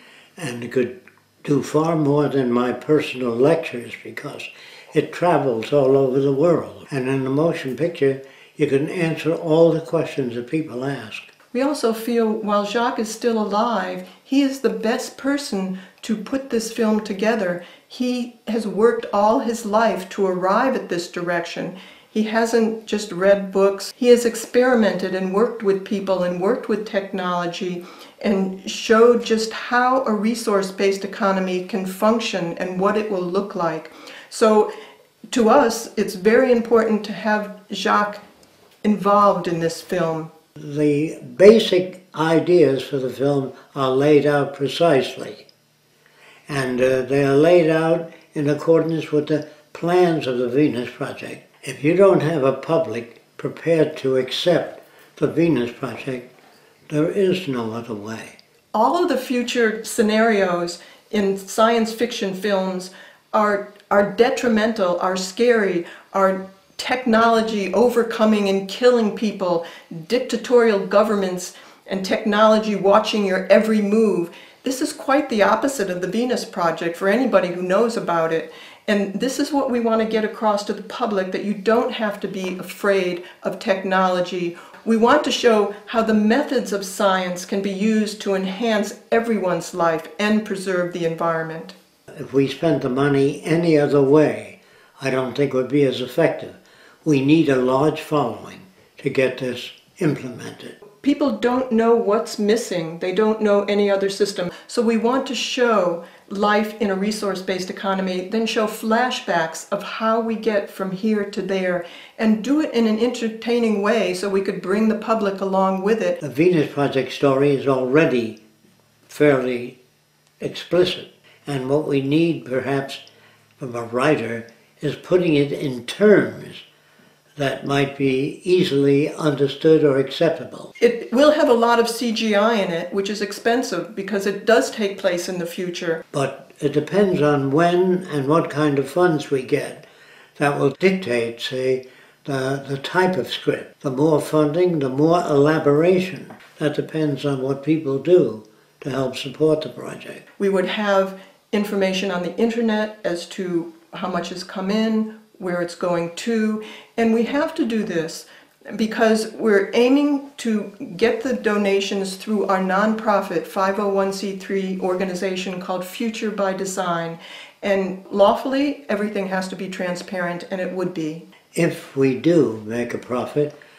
and it could do far more than my personal lectures because it travels all over the world. And in a motion picture, you can answer all the questions that people ask. We also feel while Jacques is still alive, he is the best person to put this film together. He has worked all his life to arrive at this direction. He hasn't just read books. He has experimented and worked with people and worked with technology and showed just how a resource-based economy can function and what it will look like. So to us, it's very important to have Jacques involved in this film. The basic ideas for the film are laid out precisely. And uh, they are laid out in accordance with the plans of the Venus Project. If you don't have a public prepared to accept the Venus Project, there is no other way. All of the future scenarios in science fiction films are, are detrimental, are scary, are technology overcoming and killing people, dictatorial governments and technology watching your every move. This is quite the opposite of the Venus Project for anybody who knows about it. And this is what we want to get across to the public, that you don't have to be afraid of technology. We want to show how the methods of science can be used to enhance everyone's life and preserve the environment. If we spent the money any other way, I don't think it would be as effective. We need a large following to get this implemented. People don't know what's missing. They don't know any other system. So we want to show life in a resource-based economy, then show flashbacks of how we get from here to there, and do it in an entertaining way so we could bring the public along with it. The Venus Project story is already fairly explicit, and what we need perhaps from a writer is putting it in terms that might be easily understood or acceptable. It will have a lot of CGI in it, which is expensive because it does take place in the future. But it depends on when and what kind of funds we get. That will dictate, say, the, the type of script. The more funding, the more elaboration. That depends on what people do to help support the project. We would have information on the internet as to how much has come in, where it's going to, and we have to do this because we're aiming to get the donations through our nonprofit 501c3 organization called Future by Design. And lawfully, everything has to be transparent, and it would be. If we do make a profit,